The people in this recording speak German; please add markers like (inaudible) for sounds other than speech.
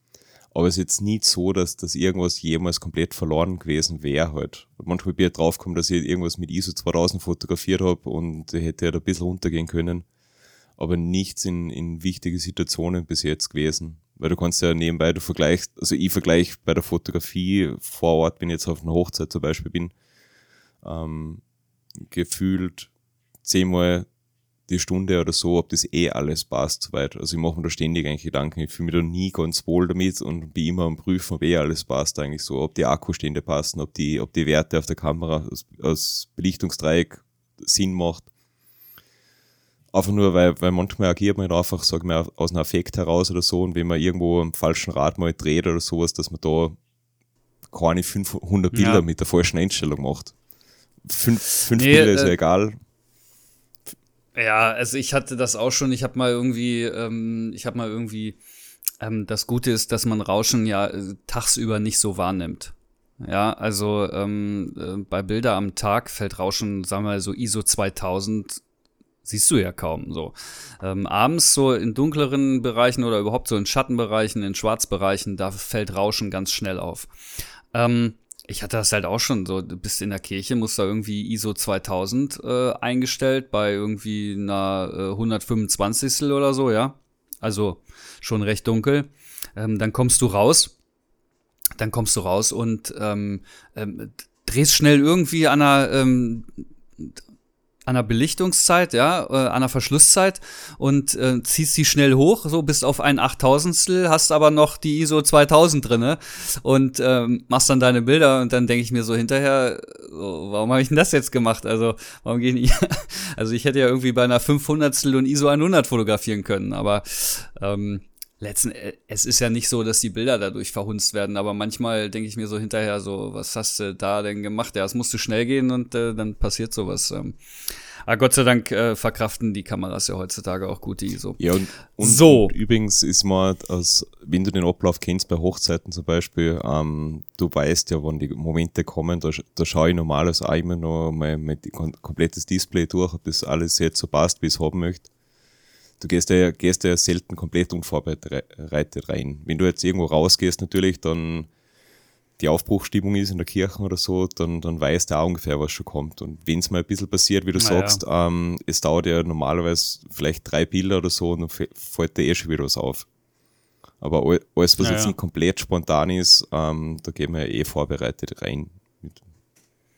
Aber es ist jetzt nicht so, dass, dass irgendwas jemals komplett verloren gewesen wäre halt. Manchmal bin ich draufgekommen, dass ich irgendwas mit ISO 2000 fotografiert habe und hätte halt ein bisschen runtergehen können. Aber nichts in, in wichtige Situationen bis jetzt gewesen. Weil du kannst ja nebenbei, du vergleichst, also ich vergleiche bei der Fotografie vor Ort, wenn ich jetzt auf einer Hochzeit zum Beispiel bin, ähm, gefühlt zehnmal die Stunde oder so, ob das eh alles passt soweit. Also ich mache mir da ständig eigentlich Gedanken. Ich fühle mich da nie ganz wohl damit und bin immer am Prüfen, ob eh alles passt eigentlich so, ob die Akkustände passen, ob die, ob die Werte auf der Kamera aus, Belichtungsdreieck Sinn macht. Einfach nur, weil, weil manchmal agiert man halt einfach, sag mal, aus einem Effekt heraus oder so und wenn man irgendwo am falschen Rad mal dreht oder sowas, dass man da keine 500 Bilder ja. mit der falschen Einstellung macht. Fünf, fünf nee, Bilder ist ja äh, egal ja, also ich hatte das auch schon. Ich habe mal irgendwie, ähm, ich habe mal irgendwie, ähm, das Gute ist, dass man Rauschen ja äh, tagsüber nicht so wahrnimmt. Ja, also ähm, äh, bei Bilder am Tag fällt Rauschen, sagen wir mal so ISO 2000 siehst du ja kaum so. Ähm, abends so in dunkleren Bereichen oder überhaupt so in Schattenbereichen, in Schwarzbereichen, da fällt Rauschen ganz schnell auf. Ähm, ich hatte das halt auch schon so, du bist in der Kirche, musst da irgendwie ISO 2000 äh, eingestellt bei irgendwie einer äh, 125. oder so, ja. Also schon recht dunkel. Ähm, dann kommst du raus, dann kommst du raus und ähm, ähm, drehst schnell irgendwie an einer ähm, an der Belichtungszeit, ja, äh, an der Verschlusszeit und äh, ziehst die schnell hoch, so bist auf ein Achttausendstel, hast aber noch die ISO 2000 drinne und ähm, machst dann deine Bilder und dann denke ich mir so hinterher, so, warum habe ich denn das jetzt gemacht? Also warum gehen ich, (laughs) also ich hätte ja irgendwie bei einer 500 und ISO 100 fotografieren können, aber ähm, letzten, äh, es ist ja nicht so, dass die Bilder dadurch verhunzt werden, aber manchmal denke ich mir so hinterher so, was hast du da denn gemacht? Ja, es musste schnell gehen und äh, dann passiert sowas. Ähm. Aber Gott sei Dank äh, verkraften die Kameras ja heutzutage auch gut die so. Ja, und, und, so. und übrigens ist mal, als, wenn du den Ablauf kennst bei Hochzeiten zum Beispiel, ähm, du weißt ja, wann die Momente kommen, da, da schaue ich normalerweise auch immer noch mein, mein komplettes Display durch, ob das alles jetzt so passt, wie ich es haben möchte du gehst ja, gehst ja selten komplett unvorbereitet rein. Wenn du jetzt irgendwo rausgehst, natürlich, dann die Aufbruchstimmung ist in der Kirche oder so, dann, dann weißt du auch ungefähr, was schon kommt. Und wenn es mal ein bisschen passiert, wie du naja. sagst, ähm, es dauert ja normalerweise vielleicht drei Bilder oder so und dann fällt dir eh schon wieder was auf. Aber alles, was naja. jetzt nicht komplett spontan ist, ähm, da gehen wir ja eh vorbereitet rein.